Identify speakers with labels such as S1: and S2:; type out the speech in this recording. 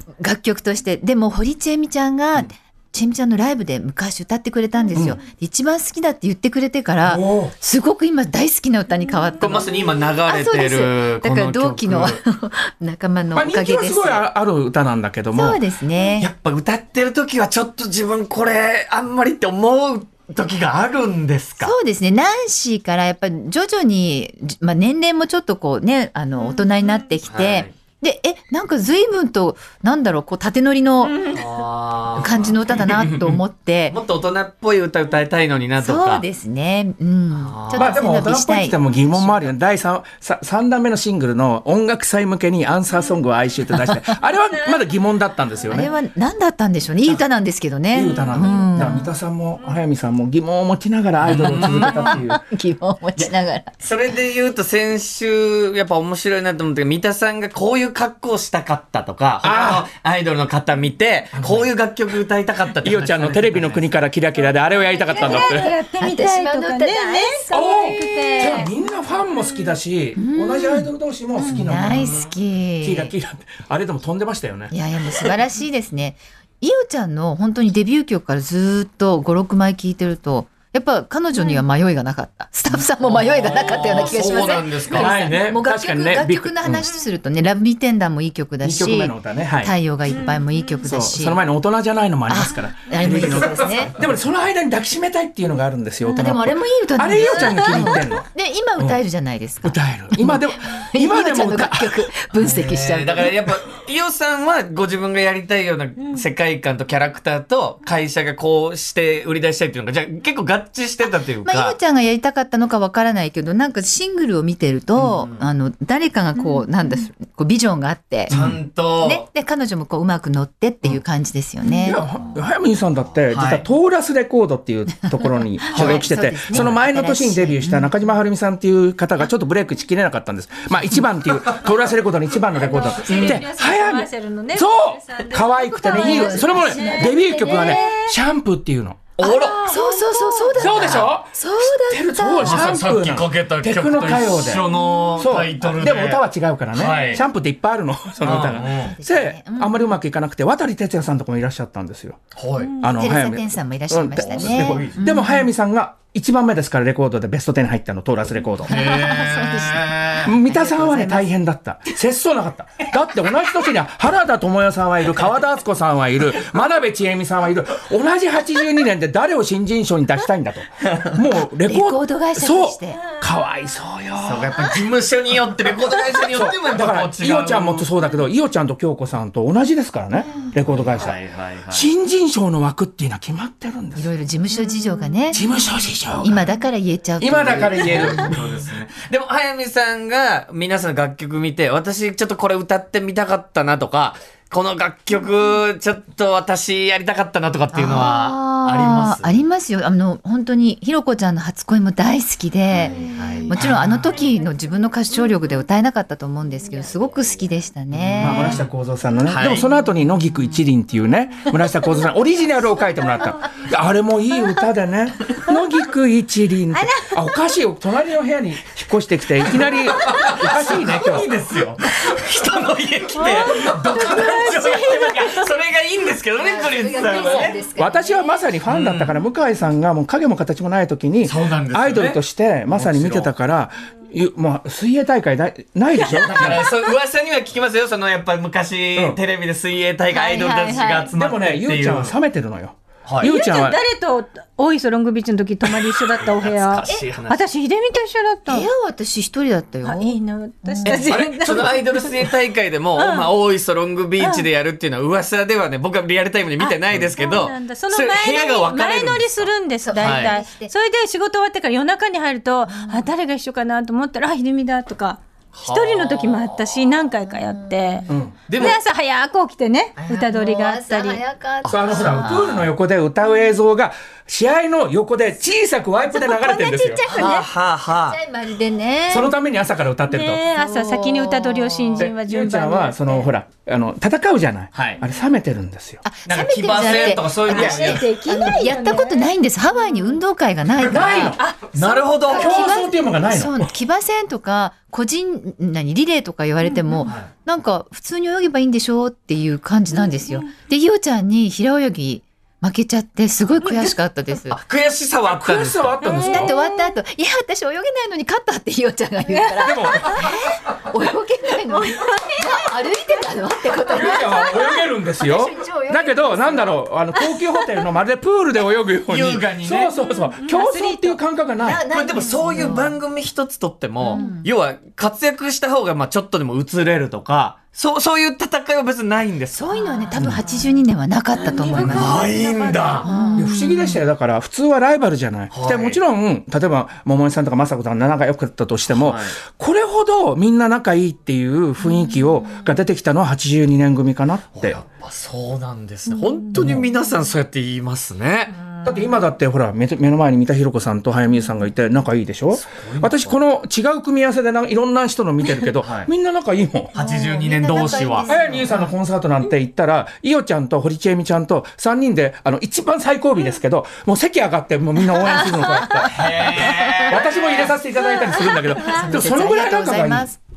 S1: 楽曲として。でも、堀ちえみちゃんが、ちえみちゃんのライブで昔歌ってくれたんですよ。一番好きだって言ってくれてから
S2: おー、
S1: すごく今大好きな歌に変わっ
S3: こ
S1: た
S3: れ
S1: の
S3: ま。さに今流
S1: あ
S3: れ
S1: そう
S3: て
S1: です
S3: る。
S1: だから同期の
S3: こ曲
S1: 仲間のお
S2: まあ
S1: かげ
S2: 人気
S1: で
S2: は
S1: す。
S2: すごいあある歌なんだけども。
S1: そうですね。
S3: やっぱ歌ってる時はちょっと自分これあんまりって思う時があるんですか
S1: そうですね。ナンシーからやっぱり徐々に、じまあ、年齢もちょっとこうね、あの、大人になってきて、
S3: はい
S1: で、え、なんか随分と、なんだろう、こう、縦乗りの感じの歌だなと思っ て。
S3: もっと大人っぽい歌歌いたいのになとか。
S1: そうですね。うん。ちょ
S2: まあ
S1: っと
S2: で
S1: 背伸
S2: も大人
S1: び
S2: っ
S1: し
S2: ぽ
S1: たい。
S2: いって言っても疑問もあるよね。第 3, 三段目のシングルの音楽祭向けにアンサーソングを哀愁って出 して、あれはまだ疑問だったんですよ
S1: あれ
S2: ね。
S1: は何だったんでしょうね。いい歌なんですけどね。
S2: いい歌なんだよ。だから三田さんも早見さんも疑問を持ちながらアイドルを続けたっていう。
S1: うん 疑問を持ちながら。
S3: それで言うと先週やっぱ面白いなと思ったけど三田さんがこういう格好をしたかったとか他のアイドルの方見てこういう楽曲歌いたかったって
S2: いおちゃんのテレビの国からキラキラであれをやりたかったんだって。
S4: やってみたいとかね。ね可愛く
S2: じゃ
S4: て
S2: あ。みんなファンも好きだし、同じアイドル同士も好きなんだ
S1: 大好き。
S2: キラキラって。あれでも飛んでましたよね
S1: い。やいや、もう素晴らしいですね。いおちゃんの本当にデビュー曲からずーっと5、6枚聴いてると、やっぱ彼女には迷いがなかった。スタッフさんも迷いがなかったような気がしま
S3: そう
S1: せ
S3: なんんですか
S2: ないね。
S1: もう楽
S2: 確か
S1: 曲、
S2: にね。
S1: 楽
S2: ビッグ
S1: 曲の話するとね、ラブリテンダーもいい曲だ
S2: 二
S1: し、
S2: 曲目の歌ね。はい。
S1: 太陽がいっぱいもいい曲
S2: そう
S1: だし、
S2: その前の大人じゃないのもありますから。
S1: あれもいい曲ですね。
S2: でもねその間に抱きしめたいっていうのがあるんですよ。大人
S1: あで
S2: っぽい
S1: もあれもいい歌な
S2: あ
S1: ん
S2: れ
S1: で
S2: い
S1: す
S2: おちゃんが気に入ってんの。
S1: で、今歌えるじゃないですか。
S2: 歌える。今でも今でも
S1: いおちゃんの
S2: 歌。
S1: 楽曲分析しちゃう。
S3: だからやっぱ、伊代さんはご自分がやりたいような世界観とキャラクターと会社がこうして売り出したいっていうのが、じゃあ結構合致してたという
S1: ま
S3: か。
S1: あ、ゆうちゃんがやりたかったのかわからないけど、なんかシングルを見てると、あの、誰かがこう、なんだ、こう、ビジョンがあって、
S3: ちゃんと、
S1: ね、で、彼女もこう、うまく乗ってっていう感じですよ
S2: い
S1: ね。
S2: や、早見さんだって、実
S3: は
S2: はいトーラスレコードっていうところに所属して
S1: そう
S2: て、
S1: ですね
S2: その前の年にデビューした中島はるみさんっていう方がちょっとブレイクしきれなかったんです。まあ一番っていう、トーラスレコードの一番のレコード。で、早
S4: コマ
S2: 見
S4: ーシャルのね
S2: そう可愛くてね、いい。それもね、デビュー曲がね、シャンプーっていうの。
S3: おら
S1: そうそうそう、そうだった。
S2: そうでしょ
S1: そう
S2: 知って
S1: だ
S2: る
S1: っ
S2: そ
S1: た。
S2: うでしょシャンプーなのテクノ歌謡で。
S3: の
S2: でも歌は違うからね、
S3: はい
S2: シャンプーっていっぱいあるのその歌が
S3: あ。
S2: で、あんまりうまくいかなくて渡哲也さんとかもいらっしゃったんですよ。
S3: はい。
S2: あの
S1: テレ
S2: 早
S1: サ
S2: 見
S1: テンさんもいらっしゃいました
S3: うん
S1: ね。
S2: でも早見さんが1番目ですからレコードでベスト10に入ったのトーラスレコード。三田さんはね大変だった。節操なかった。だって同じ年には原田知世さんはいる、川田敦子さんはいる、真鍋千恵美さんはいる、同じ82年で誰を新人賞に出したいんだと。もうレコード。
S1: レコード会社として
S2: そう。かわいそうよ。
S3: そうかやっぱ事務所によって、レコード会社によってもやっ
S2: だ
S3: ぱ
S2: から、
S3: こう違う。
S2: いおちゃんもそうだけど、いおちゃんと京子さんと同じですからね、レコード会社。
S3: はいはいはい。
S2: 新人賞の枠っていうのは決まってるんです
S1: い
S2: よ。
S1: ろいろ事務所事情がね、
S2: 事務所事情が。
S1: 今だから言えちゃう。
S2: 今だから言え
S3: そ
S2: る。
S3: うですね。でも、早見さんが皆さんの楽曲見て、私ちょっとこれ歌ってみたかったなとか、この楽曲ちょっと私やりたかったなとかっていうのはあります
S1: ありますよ。あの、本当に、ひろこちゃんの初恋も大好きで、もちろんあの時の自分の歌唱力で歌えなかったと思うんですけど、すごく好きでしたね。
S2: まあ、村下幸三さんのね、
S3: はい
S2: でもその後に野菊一輪ってい うね村下幸三さんオリジナルを書いてもらったいやあれもいい歌でね「野菊一輪って」あおかしいよ隣の部屋に引っ越してきていきなりおかしいね今日
S3: いいですよ。人の家来て、どこなんちょうやってるかそれがいいんですけどね、クリスさんはね。
S2: 私はまさにファンだったから、向井さんがもう影も形もない時に、
S3: そうなんですよね
S2: アイドルとしてまさに見てたから、いまあ、水泳大会だないでしょ
S3: だから、そう、噂には聞きますよ。その、やっぱり昔、
S2: うん
S3: テレビで水泳大会アイドルたちが集ま
S2: で
S3: って
S2: も
S3: って
S2: ね
S3: いう。
S2: ゆうちゃんは冷めてるのよ、
S3: はい
S2: ゆうち
S4: ち
S2: ゃん
S4: ゃ
S2: は
S4: ん誰と大磯ロングビーチの時泊まり一緒だったお部
S3: 懐
S4: 屋
S3: かしい話
S4: 私秀美と一緒だっ
S1: 部
S4: た
S1: 屋は私一人だったよ。
S4: あいいな私たち
S3: あれそのアイドル水泳大会でも、まあ、大磯ロングビーチでやるっていうのは噂ではね、僕はリアルタイムで見てないですけ
S4: そ
S3: ど、
S4: うなんだその
S3: れ
S4: 前
S3: 部屋が
S4: 乗り
S3: 分かれ
S4: 前
S3: るん
S4: 乗
S3: で
S4: り
S3: す
S4: するんです大
S3: は
S4: 体それで仕事終わってから夜中に入るとあ誰が一緒かなと思ったらあ秀美だとか一人の時もあったし何回かやって
S3: で
S4: で
S3: も
S4: 朝早く起きてね歌取りがあったり
S1: もう朝早かった
S2: そうあのほらプールの横で歌う映像が試合の横で小さくワイプで流れてるんですよ。
S3: はあ、はあはあ、
S1: まるでね。
S2: そのために朝から歌ってると。
S4: ねえ朝先に歌取りを新
S2: で
S4: 人は
S2: ゆう
S4: 順
S2: ちゃ
S4: 番
S2: ん
S4: にや
S2: は
S4: って
S2: そのほらあの戦うじゃない、
S3: はい
S2: あれ冷めてるんですよ。
S3: なんか
S1: 冷めてるんじ
S3: 騎
S1: ゃなくて
S3: 馬戦とかそういうの
S1: 私ね
S3: いや
S4: できないよね
S1: やったことないんです。ハワイに運動会がないから。
S2: ないの
S3: なるほど。
S2: 競争っていうのがない
S1: そ
S2: の。
S1: う騎馬戦とか個人何リレーとか言われても、なんか普通に泳げばいいんでしょうっていう感じなんですよ。でひよちゃんに平泳ぎ負けちゃってすごい悔しかったです。だ
S3: あ悔しさはあったん
S2: 悔
S3: で
S2: し
S3: す
S2: さはあ
S3: か
S2: ったんですか
S1: って終わった後「いや私泳げないのに勝った」ってひよちゃんが言うから
S2: でも
S1: 泳げないのに歩いてたのってこと
S2: ゆうちゃんは泳げるんですよ。だけどなんだろうあの高級ホテルのまるでプールで泳ぐように。
S3: 優雅にね
S2: そうそうそう競争っていう感覚がない。
S3: これでもそういう番組一つとっても、要は活躍した方がまあちょっとでも映れるとか、そう、そういう戦いは別にないんですか。
S1: そういうのはね、多分82年はなかったと思います。
S3: ないんだ。
S2: いや不思議でしたよ。だから、普通はライバルじゃない。
S3: はい
S2: でもちろん、例えば、桃井さんとか雅子さんが仲良かったとしても、
S3: はい
S2: これほどみんな仲いいっていう雰囲気を、が出てきたのは82年組かなって。
S3: やっぱそうなんですね。本当に皆さんそうやって言いますね。
S2: だって今だってほら目目の前に三田寛子さんと早見優さんがいて仲いいでしょ私この違う組み合わせでないろんな人の見てるけど、
S3: はい
S2: みんな仲いいもん。
S3: 82年同士は。
S2: 早見優さんのコンサートなんて行ったら、いおちゃんと堀ちえみちゃんと3人で、あの、一番最後尾ですけど、もう席上がって、もうみんな応援するのこうやって。私も入れさせていただいたりするんだけど、でもそのぐらい仲がいい。
S1: す。